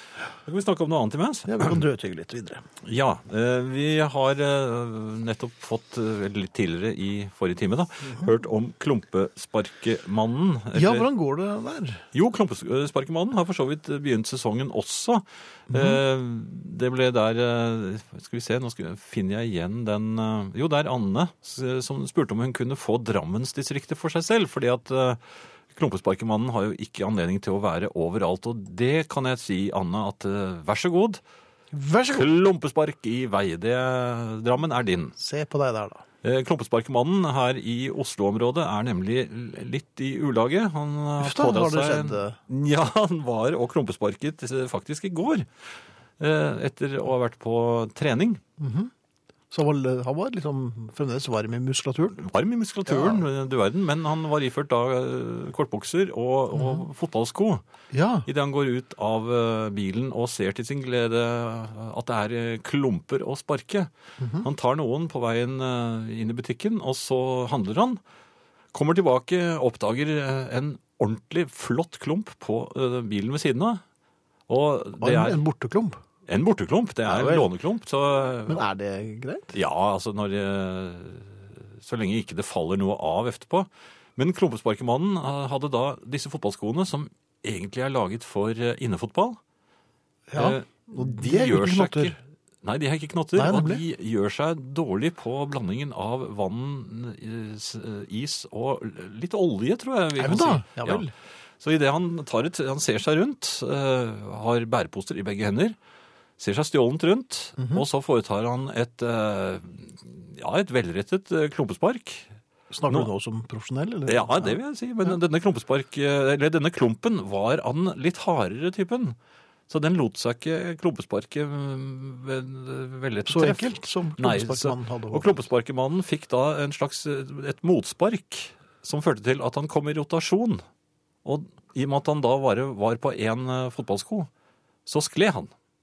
Ja. Da kan vi snakke om noe annet imens. Ja, vi kan drøytygge litt videre. Ja, eh, vi har eh, nettopp fått, eh, eller litt tidligere i forrige time, da, hørt om Klumpesparkemannen. Ja, eller- hvordan går det der? Jo, Klumpesparkemannen har for så vidt eh, begynt sesongen også. Eh, Det ble der eh, Skal vi se, nå skal, finner jeg igjen den eh, Jo, det er Anne s- som spurte om hun kunne få Drammensdistriktet for seg selv. fordi at eh, Klumpesparkemannen har jo ikke anledning til å være overalt. Og det kan jeg si, Anne, at eh, vær så god. Vær så god. Klumpespark i vei. Det, Drammen er din. Se på deg der, da. Eh, Klumpesparkmannen her i Oslo-området er nemlig l- litt i ulage. Han har Uff da, pådratt har det seg en- skjedd, eh? Ja, han var og klumpesparket eh, faktisk i går. eh, Etter å ha vært på trening. Så han var, han var liksom fremdeles varm i muskulaturen. Varm i muskulaturen, eh, du verden, men han var iført da eh, kortbukser og, Mhm. og fotballsko. Ja. Idet han går ut av eh, bilen og ser til sin glede eh, at det er eh, klumper å sparke. Mhm. Han tar noen på veien eh, inn i butikken, og så handler han. Kommer tilbake, oppdager eh, en ordentlig flott klump på eh, bilen ved siden av. Og Og det en, er en borteklump. en borteklump, det er Ja en vel. låneklump. Så Men er det greit? ja, altså når eh, Så lenge ikke det faller noe av etterpå. Men klumpesparkemannen eh, hadde da disse fotballskoene som egentlig er laget for eh, innefotball. Ja. Eh, Og de er uten knotter. Nei, de har ikke knotter, Nei, og de nemlig. gjør seg dårlig på blandingen av vann, eh, s- eh, is og l- litt olje, tror jeg vi Au kan da, si. ja vel. Så idet han, tar et- han ser seg rundt, eh, har bæreposer i begge hender, ser seg stjålent rundt, Mhm. og så foretar han et, eh, ja, et velrettet eh, klumpespark. Snakker Nå- du nå som profesjonell, eller? Ja, det vil jeg si, men denne, klumpespark, eh, eller denne klumpen var av den litt hardere typen. Så den lot seg ikke klumpesparke mm, ved- veldig Så treff. enkelt som Nei, klumpesparkmannen så- hadde Og håpet. klumpesparkemannen fikk da en slags, eh, et motspark som førte til at han kom i rotasjon. Og i og med at han da bare var på én eh, fotballsko, så skled han.